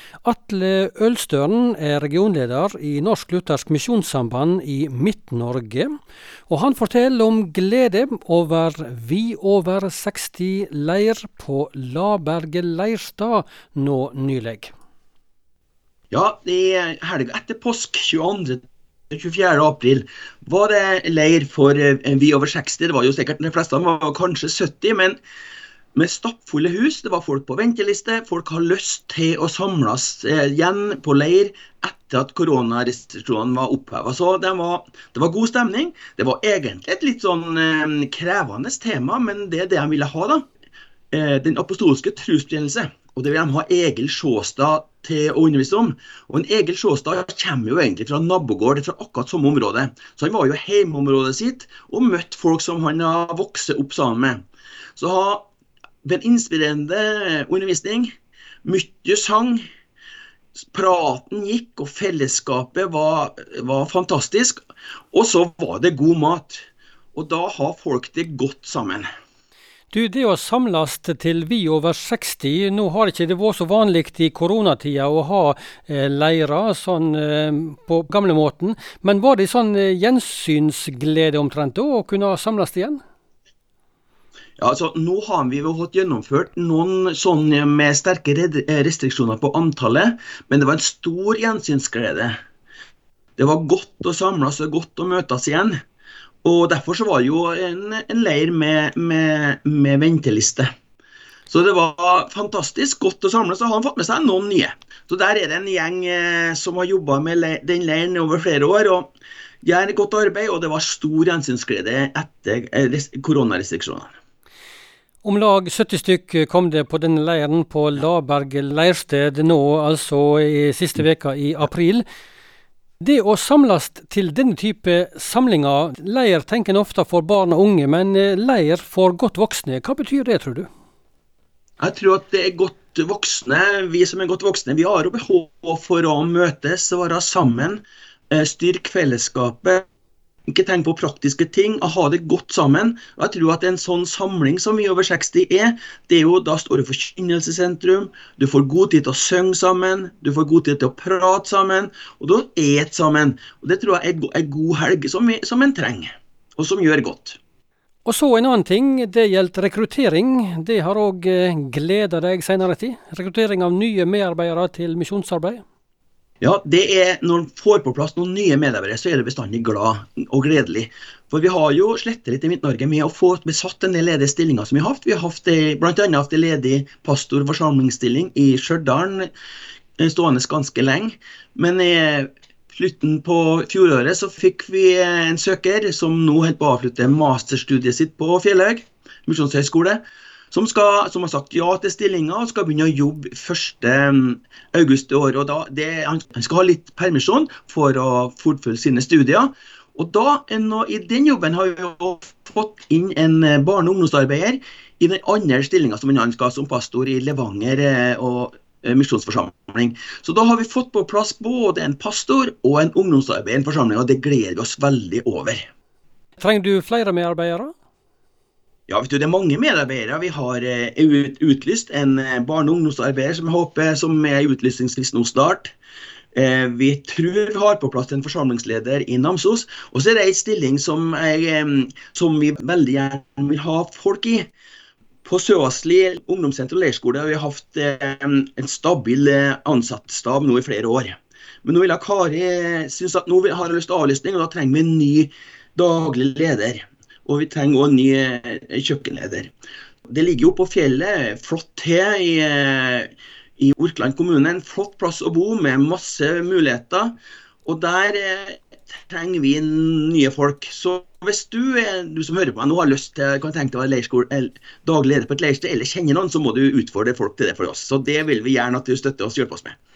Atle Ølstøren er regionleder i Norsk Luthersk Misjonssamband i Midt-Norge, og han forteller om glede over Vi over 60 leir på Laberget leirstad nå nylig. Ja, det er helga etter påsk, 22. 24. april var det leir for eh, vi over 60. Det var jo sikkert de fleste var kanskje 70, men med stappfulle hus. Det var folk på venteliste. Folk har lyst til å samles eh, igjen på leir etter at koronarestriksjonene var oppheva. Så det var, det var, god stemning. Det var egentlig et litt sånn eh, krevende tema, men det er det de ville ha, da. Den apostolske trosbekjennelse. Og det vil de ha Egil Sjåstad til å undervise om. Og en Egil Sjåstad kommer jo egentlig fra nabogård fra akkurat samme område. Så han var jo hjemmeområdet sitt og møtte folk som han har vokst opp sammen med. Så ha en inspirerende undervisning. Mye sang. Praten gikk, og fellesskapet var, var fantastisk. Og så var det god mat. Og da har folk det godt sammen. Du, det å samles til vi over 60, nå har ikke det vært så vanlig i koronatida å ha eh, leirer sånn eh, på gamlemåten. Men var det sånn eh, gjensynsglede omtrent da, å kunne samles igjen? Ja, altså, Nå har vi jo fått gjennomført noen sånn med sterke restriksjoner på antallet, men det var en stor gjensynsglede. Det var godt å samles og godt å møtes igjen. Og Derfor så var det jo en, en leir med, med, med, venteliste. Så det var fantastisk godt å samles, og han har fått med seg noen nye. Så Der er det en gjeng eh, som har jobba med le den leiren over flere år. og De Gjør godt arbeid, og det var stor gjensynsglede etter eh, koronarestriksjonene. Om lag 70 stykk kom det på denne leiren på Laberg leirsted nå, altså i siste veka i april. Det å samles til denne type samlinger, leir tenker en ofte for barn og unge, men eh, leir for godt voksne, hva betyr det, tror du? Jeg tror at det er godt voksne, vi som er godt voksne, vi har behov for å møtes, og være sammen, eh, styrke fellesskapet ikke tenke på praktiske ting, og ha det godt sammen. Og jeg tror at en sånn samling som vi over 60 er, det er jo da står det forkynnelsessentrum. Du får god tid til å synge sammen, du får god tid til å prate sammen, og da et sammen. Og Det tror jeg er en god helg som, vi, som en trenger, og som gjør godt. Og så en annen ting, det gjelder rekruttering. Det har òg eh, gleda deg seinere tid? Rekruttering av nye medarbeidere til misjonsarbeid? Ja, det er Når en får på plass noen nye medarbeidere, så er det bestandig glad og gledelig. For vi har jo slettet litt i Midt-Norge med å få besatt en ledige stillinger som vi har hatt. Vi har hatt bl.a. hatt en ledig pastorforsamlingsstilling i Stjørdal eh, stående ganske lenge. Men i slutten på fjoråret så fikk vi en søker som nå holder på å avslutte masterstudiet sitt på Fjellhaug misjonshøgskole som, skal, som, har sagt ja til stillinga og skal begynne å jobbe 1.8 i år. og da, det, Han skal ha litt permisjon for å fortfølge sine studier. Og da, I den jobben har vi fått inn en barne- og ungdomsarbeider i den andre stillinga som han skal som pastor i Levanger eh, og eh, misjonsforsamling. Så da har vi fått på plass både en pastor og en ungdomsarbeider i en forsamling, og det gleder vi oss veldig over. Trenger du flere medarbeidere? Ja, vet du, Det er mange medarbeidere. Vi har ut, utlyst en uh, barne- og ungdomsarbeider som jeg håper som er utlysningsfrist nå snart. Eh, vi tror vi har på plass en forsamlingsleder i Namsos. Og så er det en stilling som, jeg, um, som, vi veldig gjerne vil ha folk i. På Søasli ungdomssenter og leirskole har vi hatt eh, en stabil ansattstab nå i flere år. Men nå vil jeg Kari synes at nå har jeg lyst til avlysning, og da trenger vi en ny daglig leder. Og vi trenger òg ny eh, kjøkkenleder. Det ligger jo på fjellet, flott til i, eh, i Orkland kommune. En flott plass å bo med masse muligheter. Og der eh, trenger vi nye folk. Så hvis du, du som hører på meg nå har lyst til kan tenke deg å være daglig leder på et leirsted, eller kjenner noen, så må du utfordre folk til det for oss. Så det vil vi gjerne at du støtter oss og hjelper oss med.